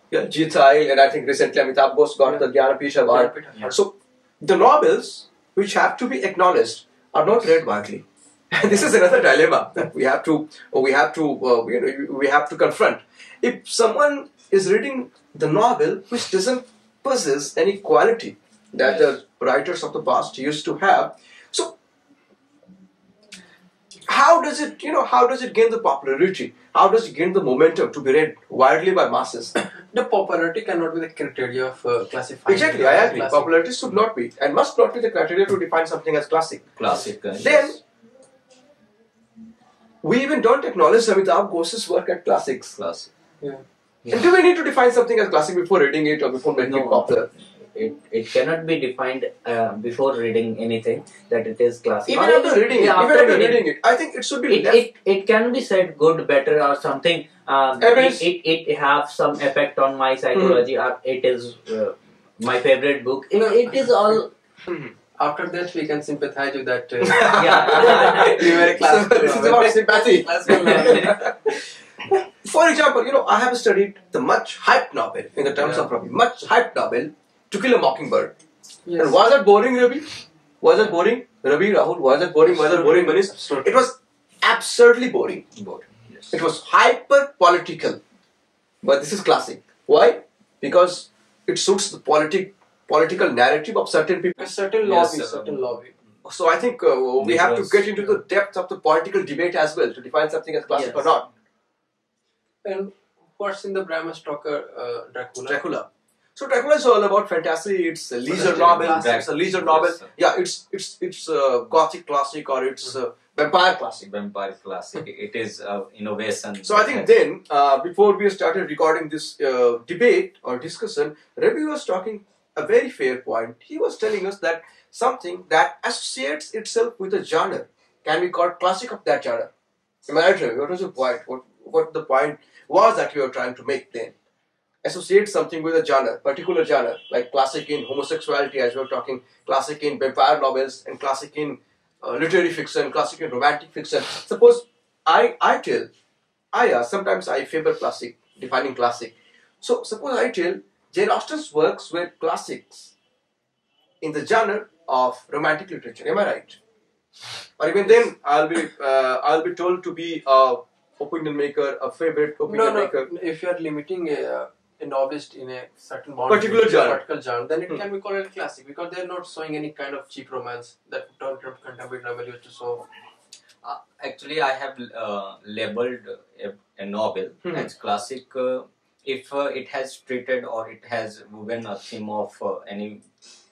Yeah, Jeet Thayil, and I think recently Amitabh Ghosh got Yeah. the Jnanpith Award. Yeah. So the novels which have to be acknowledged are not read widely. And this is another dilemma that we have to or we have to uh, you know we have to confront. If someone is reading the novel which doesn't possess any quality that the writers of the past used to have, how does it you know how does it gain the popularity? How does it gain the momentum to be read widely by masses? The popularity cannot be the criteria of uh, classifying. Exactly, I agree. classic. Popularity should not be and must not be the criteria to define something as classic. classic. Uh, Then yes, we even don't acknowledge Amitabh Ghosh's work at classics. classic. Yeah. And do we need to define something as classic before reading it or before making it popular? It, it cannot be defined uh, before reading anything that it is classic. Even Or after reading it, yeah, even after reading it, I think it should be it, it, it can be said good, better, or something. Um, it, it, it have some effect on my psychology. Or it is uh, my favorite book. It, No. it is all. After that, we can sympathize with that. Uh, Yeah. you were a So classical this is about sympathy. Classical. For example, you know, I have studied the much hyped novel in the terms Yeah. of Ravi, much hyped novel, To Kill a Mockingbird. Yes. And was that boring, Ravi? Was that boring? Ravi, Rahul, was that boring? Was it boring, Manish? Absolutely. It was absurdly boring. Both. Yes. It was hyper political. But this is classic. Why? Because it suits the politic political narrative of certain people. A certain Yes, lobby, sir. certain lobby. So I think uh, we It have to get into the depth of the political debate as well to define something as classic or not. And what's in the Bram Stoker uh, Dracula? Dracula. So Dracula is all about fantasy. It's a leisure novel. classic. It's a leisure novel. Yes. Yeah, it's it's it's uh, gothic classic or it's uh, vampire classic. Vampire classic. it is uh, innovation. So I think then, uh, before we started recording this uh, debate or discussion, Ravi was talking a very fair point. He was telling us that something that associates itself with a genre can be called classic of that genre. Am I right, Ravi? What was your point? What, what the point was that we were trying to make then. Associate something with a genre, particular genre, like classic in homosexuality, as we were talking, classic in vampire novels, and classic in uh, literary fiction, classic in romantic fiction. Suppose I, I tell, I uh, sometimes I favor classic, defining classic. So suppose I tell Jane Austen's works were classics in the genre of romantic literature. Am I right? Or even then, I'll be uh, I'll be told to be a opinion maker, a favorite opinion No, no. maker. If you are limiting a novelist in a certain boundary, Particular to genre. particular genre, then it Hmm. can be called a classic because they are not showing any kind of cheap romance that Tom Trump contemporary novel used to show. Uh, actually, I have uh, labeled a, a novel Mhm. as classic uh, if uh, it has treated or it has woven a theme of uh, any